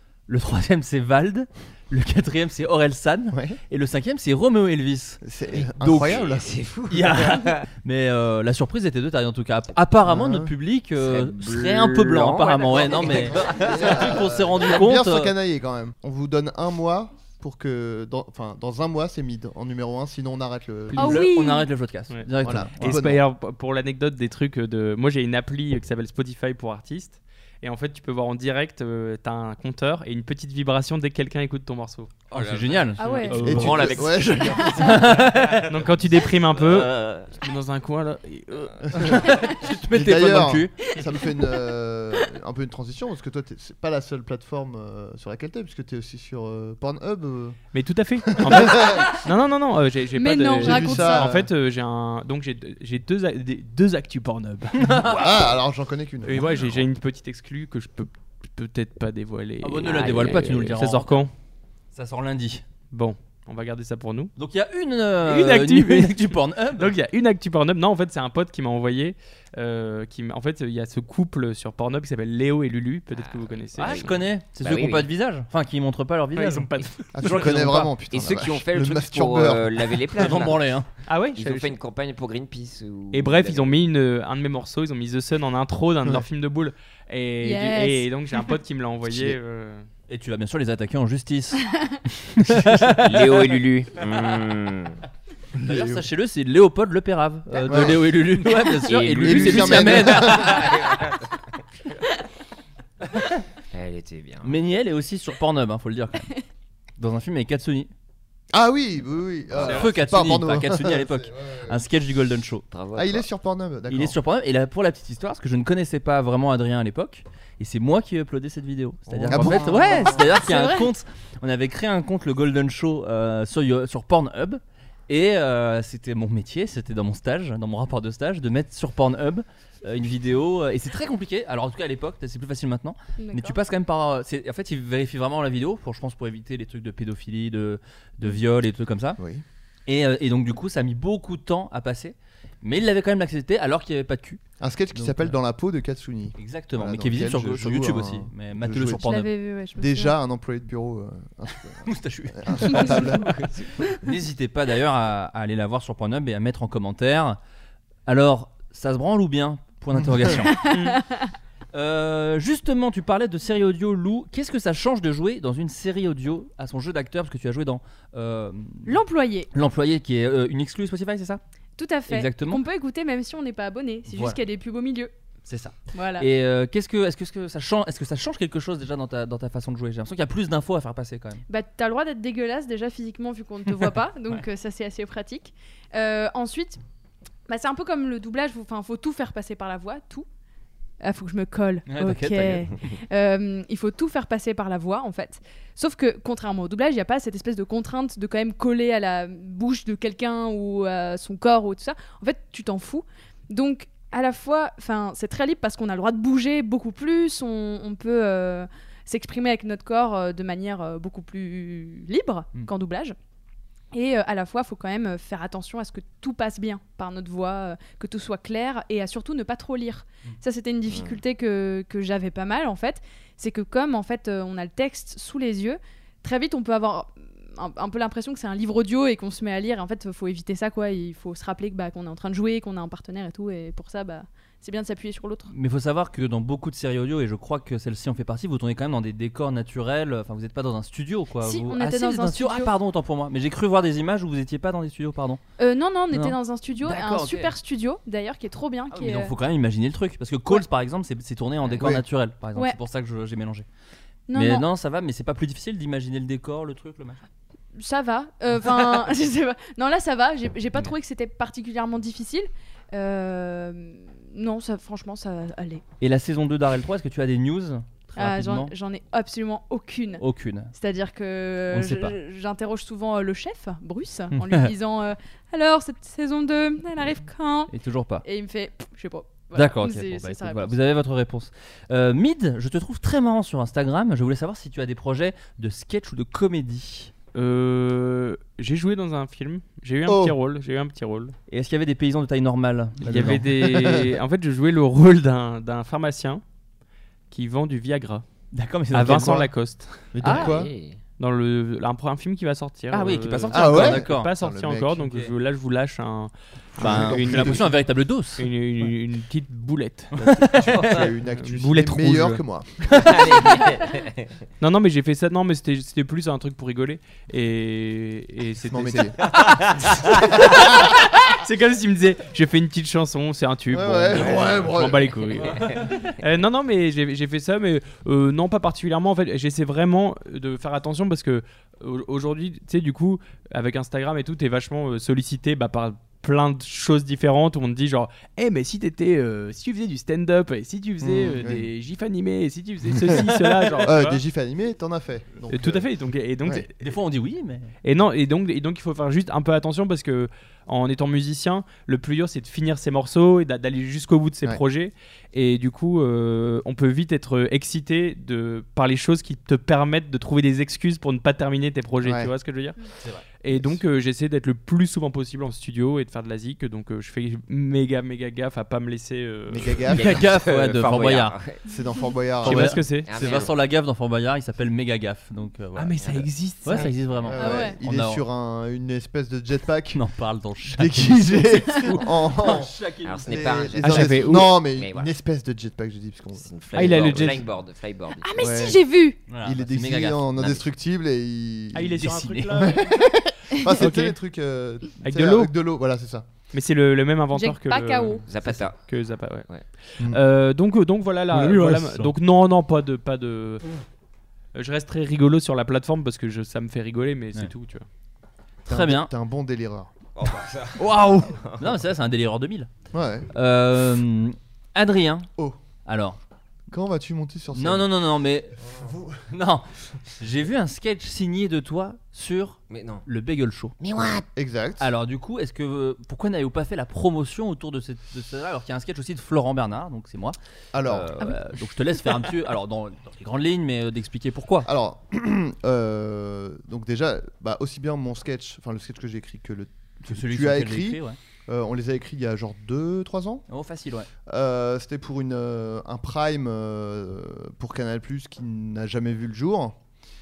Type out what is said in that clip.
Le troisième, c'est Vald. Le quatrième, c'est Aurel San. Et le cinquième, c'est Romeo Elvis. C'est incroyable. C'est fou. il y a- Mais euh, la surprise était de taille en tout cas. Apparemment, notre public euh, serait un peu blanc. apparemment, ouais, non mais. C'est un truc qu'on s'est rendu Faut compte. Bien se euh, canailler quand même. On vous donne un mois pour que, dans, enfin, dans un mois, c'est mid en numéro 1 Sinon, on arrête le. Ah Le- oui. on arrête le podcast, Ouais. directement. Voilà. Et c'est pas d'ailleurs p- pour l'anecdote des trucs de. Moi j'ai une appli euh, qui s'appelle Spotify pour artistes. Et en fait, tu peux voir en direct, euh, t'as un compteur et une petite vibration dès que quelqu'un écoute ton morceau. Oh, c'est génial. Et Ah ouais. tu Et te tu branles peux- avec- ouais, je- Donc quand tu déprimes un peu, Euh. tu te mets dans un coin là. et, euh, Tu te mets le téléphone dans le cul. ça me fait une, euh, un peu une transition parce que toi, t'es- c'est pas la seule plateforme euh, sur laquelle t'es, puisque t'es aussi sur euh, Pornhub. euh. Mais tout à fait. En fait- non, non, non, non. euh, j'ai, j'ai Mais pas non, de... J'ai raconte vu ça. ça. En fait, euh, j'ai un. Donc j'ai, j'ai deux, a- des- deux actus Pornhub. Ah, alors j'en connais qu'une. Et ouais, j'ai, j'ai une petite exclue que je peux peut-être pas dévoiler. Ah bah, ne la dévoile pas, tu nous le diras. Ça sort quand Ça sort lundi. Bon, on va garder ça pour nous. Donc il y a une. euh, une actu, une actu Euh, Pornhub. Donc il y a une actu Pornhub. Non, en fait, c'est un pote qui m'a envoyé. euh, qui m'a- en fait, il y a ce couple sur Pornhub qui s'appelle Léo et Lulu. Peut-être que vous connaissez. Ah, je connais. C'est ceux qui n'ont pas de visage. Enfin, qui montrent pas leur visage. ils ont pas de- Ah, tu Ceux qui connais ont pas. vraiment, putain, Et la ceux qui vache. ont fait le Le truc pour, euh, masturbeur. laver les plages, Ils ont là. branlé, hein. Ah ouais Ils je- ont fait je- une campagne pour Greenpeace. ou- Et bref, ils ont mis une- un de mes morceaux, ils ont mis The Sun en intro d'un de Ouais. leurs films de boules. Et, Yes. et donc j'ai un pote qui me l'a envoyé. euh, Stylé. Et tu vas bien sûr les attaquer en justice. Léo et Lulu. D'ailleurs, sachez-le, c'est Léopold Le Pérave euh, de Ouais. Léo et Lulu. Ouais, bien sûr. Et, Lulu, c'est Firmin. Firmin. Elle était bien. Méniel est aussi sur Pornhub, hein, faut le dire. quand même. Dans un film avec Katsuni. Ah oui, oui, oui. ah, c'est Euh, Feu pas Katsuni, porno. pas Katsuni à l'époque. C'est- ouais, ouais. Un sketch du Golden Show. Ah, il est sur Pornhub, d'accord. Il est sur Pornhub. Et là, pour la petite histoire, parce que je ne connaissais pas vraiment Adrien à l'époque, et c'est moi qui ai uploadé cette vidéo. C'est-à-dire Ah qu'en bon fait, ouais, c'est-à-dire qu'il y a un C'est vrai compte. On avait créé un compte, le Golden Show, euh, sur, Yo- sur Pornhub. Et euh, c'était mon métier, c'était dans mon stage, dans mon rapport de stage, de mettre sur Pornhub euh, une vidéo. euh, et c'est très compliqué. Alors, en tout cas, à l'époque, c'est plus facile maintenant. Mais tu D'accord. passes quand même par. euh, c'est- En fait, ils vérifient vraiment la vidéo, pour, je pense, pour éviter les trucs de pédophilie, de, de viol et tout comme ça. Et, euh, et donc, du coup, ça a mis beaucoup de temps à passer. Mais il l'avait quand même accepté alors qu'il n'y avait pas de cul. Un sketch qui Donc, s'appelle euh, Dans la peau de Katsuni. Exactement, Voilà, mais dans qui est visible lequel sur- je sur joue YouTube un- aussi. Mais je matez-le joue sur un- Pornhub. Je l'avais vu, ouais, je me Déjà souviens. un employé de bureau. euh, insupportable. Moustachu. Insupportable. N'hésitez pas d'ailleurs à, à aller la voir sur Pornhub et à mettre en commentaire. Alors, ça se branle ou bien Point d'interrogation. Euh, justement, tu parlais de série audio, Lou. Qu'est-ce que ça change de jouer dans une série audio à son jeu d'acteur Parce que tu as joué dans euh, L'employé. L'employé, qui est euh, une exclue Spotify, c'est ça Tout à fait. Exactement. Qu'on peut écouter même si on n'est pas abonné. C'est Voilà. juste qu'il y a des pubs au milieu. C'est ça. Voilà. Et euh, qu'est-ce que, est-ce que, est-ce que ça change, est-ce que ça change quelque chose déjà dans ta, dans ta façon de jouer J'ai l'impression qu'il y a plus d'infos à faire passer quand même. Bah, t'as le droit d'être dégueulasse déjà physiquement vu qu'on ne te voit pas, donc euh, ça c'est assez pratique. Euh, ensuite, bah, c'est un peu comme le doublage, faut- enfin faut tout faire passer par la voix, tout. Ah, faut que je me colle. Ouais, ok. t'inquiète, t'inquiète. Euh, il faut tout faire passer par la voix en fait. Sauf que contrairement au doublage, il n'y a pas cette espèce de contrainte de quand même coller à la bouche de quelqu'un ou à son corps ou tout ça. En fait, tu t'en fous. Donc à la fois, enfin c'est très libre parce qu'on a le droit de bouger beaucoup plus, on, on peut euh, s'exprimer avec notre corps euh, de manière euh, beaucoup plus libre Mm. qu'en doublage. Et euh, à la fois, il faut quand même euh, faire attention à ce que tout passe bien par notre voix, euh, que tout soit clair et à surtout ne pas trop lire. Ça, c'était une difficulté que, que j'avais pas mal en fait. C'est que comme en fait euh, on a le texte sous les yeux, très vite on peut avoir un, un peu l'impression que c'est un livre audio et qu'on se met à lire. En fait, il faut éviter ça quoi. Il faut se rappeler que, bah, qu'on est en train de jouer, qu'on a un partenaire et tout. Et pour ça, bah, c'est bien de s'appuyer sur l'autre. Mais il faut savoir que dans beaucoup de séries audio, et je crois que celle-ci en fait partie, vous tournez quand même dans des décors naturels. Enfin, vous n'êtes pas dans un studio, quoi. Si, Vous- on Ah, était dans vous êtes un Ah, studio. pardon, autant pour moi. Mais j'ai cru voir des images où vous n'étiez pas dans des studios, pardon. Euh, non, non, on était Non. dans un studio, un D'accord, ok. Ah, super studio d'ailleurs qui est trop bien. qui Mais est, euh, donc, faut quand même imaginer le truc. Parce que Calls, par exemple, c'est c'est tourné en décor Ouais. naturel, par exemple. Ouais. C'est pour ça que je- j'ai mélangé. Non, mais non. non. ça va, mais c'est pas plus difficile d'imaginer le décor, le truc, le machin. ça va. Euh, Enfin, je sais pas. Non, là, ça va. J'ai j'ai pas trouvé que c'était particulièrement difficile. Euh, non, ça, franchement, ça allait. Et la saison 2 d'Arel 3, est-ce que tu as des news très Ah, J'en rapidement j'en ai absolument aucune. Aucune. C'est-à-dire que On ne je- sait pas. je- j'interroge souvent euh, le chef, Bruce, en lui disant euh, Alors, cette saison 2, elle arrive quand Et toujours pas. Et il me fait Pff, Je sais pas. Voilà. D'accord, ok. C'est- Bon, bah, c'est sa écoute, réponse. voilà, vous avez votre réponse. Euh, Mid, je te trouve très marrant sur Instagram. Je voulais savoir si tu as des projets de sketch ou de comédie. euh, j'ai joué dans un film. J'ai eu un Oh. petit rôle. J'ai eu un petit rôle. Et est-ce qu'il y avait des paysans de taille normale Il y avait des. en fait, je jouais le rôle d'un d'un pharmacien qui vend du Viagra. D'accord, mais c'est à dans quel Vincent coin Lacoste. Mais dans Ah, quoi oui. Dans le, un, pro- un film qui va sortir. euh, Ah oui, qui est pas sorti qui est encore, d'accord. Pas Putain, sorti le mec, encore, donc ok. je- là je vous lâche un. Bah, j'ai l'impression un véritable dos. Une, une- une petite boulette. Je pense qu'il y a une actu ciné meilleure que moi. Allez. non, non, mais j'ai fait ça. Non, mais c'était c'était plus un truc pour rigoler. Et, et c'était. Mon c'est- métier. C'est comme s'il me disait j'ai fait une petite chanson, c'est un tube. Ouais, bon, bah, ouais, ouais, je ouais. m'en bats les couilles. Euh, non, non, mais j'ai j'ai fait ça, mais euh, non, pas particulièrement. En fait, j'essaie vraiment de faire attention parce que au- aujourd'hui, tu sais, du coup, avec Instagram et tout, t'es vachement euh, sollicité bah, par plein de choses différentes où on te dit genre eh mais si t'étais euh, si tu faisais du stand-up et si tu faisais Mmh, euh, oui. des gifs animés et si tu faisais ceci cela genre, tu Euh, vois. des gifs animés, t'en as fait. Donc, Euh, tout euh, à fait. Donc, et donc, ouais. c'est- Des fois, on dit oui, mais. Et non, et donc, et donc il faut faire juste un peu attention parce que en étant musicien, le plus dur c'est de finir ses morceaux et d'a- d'aller jusqu'au bout de ses Ouais. projets. Et du coup, euh, on peut vite être excité de par les choses qui te permettent de trouver des excuses pour ne pas terminer tes projets. Ouais. Tu vois ce que je veux dire C'est vrai. Et donc, euh, j'essaie d'être le plus souvent possible en studio et de faire de la zik. Donc, euh, je fais méga méga gaffe à pas me laisser. euh, Méga gaffe. Méga gaffe, ouais, de Fort Boyard. C'est dans Fort Boyard. Je sais pas ce que c'est. C'est Vincent Lagaffe dans Fort Boyard, il s'appelle Méga Gaffe. Donc, euh, voilà. Ah, mais ça existe, Ah Ouais, ça. ça existe vraiment. Ouais, ouais. Il On est a- sur un- une espèce de jetpack. On en parle dans chaque émission, Déguisé c'est fou. en. Dans chaque émission. Alors, ce n'est les- pas un les jetpack. Ah, indices- j'avais- Non, mais, Mais une voilà. espèce de jetpack, je dis. Parce qu'on... Ah, il a le jet- flyboard, flyboard. Ah, mais si, j'ai vu. Voilà, Il est Ah, c'est méga déguisé gaffe. en Non, mais- indestructible et il. Ah, il est sur un truc Décidé. là, ouais. Ah, c'était Ok. les trucs. euh, Avec tu sais, de l'eau Avec de l'eau, voilà, c'est ça. Mais c'est le, le même inventeur Jack que Pacao. le- Zapata. Que Zappa, ouais. Mm. Euh, donc, euh, donc voilà, la, Oui, ouais, voilà c'est ma- ça. donc non, non, pas de, pas de. Mm. Euh, Je reste très rigolo sur la plateforme parce que je- ça me fait rigoler, mais c'est tout, tu vois. T'es Très un- bien. T'es un bon délireur. Waouh Non, mais c'est vrai, c'est un délire hors 2000. Ouais. Euh, Adrien. Oh. Alors. Comment vas-tu monter sur scène Non, non, non, non, mais. Non. J'ai vu un sketch signé de toi sur Mais non. le Bagel Show. Mais what Exact. Alors, du coup, est-ce que. euh, Pourquoi n'avez-vous pas fait la promotion autour de cette. De cela, alors qu'il y a un sketch aussi de Florent Bernard, donc c'est moi. Alors. Euh, euh, donc je te laisse faire un petit. Alors, dans, dans les grandes lignes, mais euh, d'expliquer pourquoi. Alors. Euh, donc déjà, bah, aussi bien mon sketch, enfin le sketch que j'ai écrit que le Que celui tu sur as lequel j'ai écrit, écrit, ouais. euh, on les a écrits il y a genre 2-3 ans. Oh, facile, ouais. Euh, C'était pour une, euh, un prime euh, pour Canal qui n'a jamais vu le jour.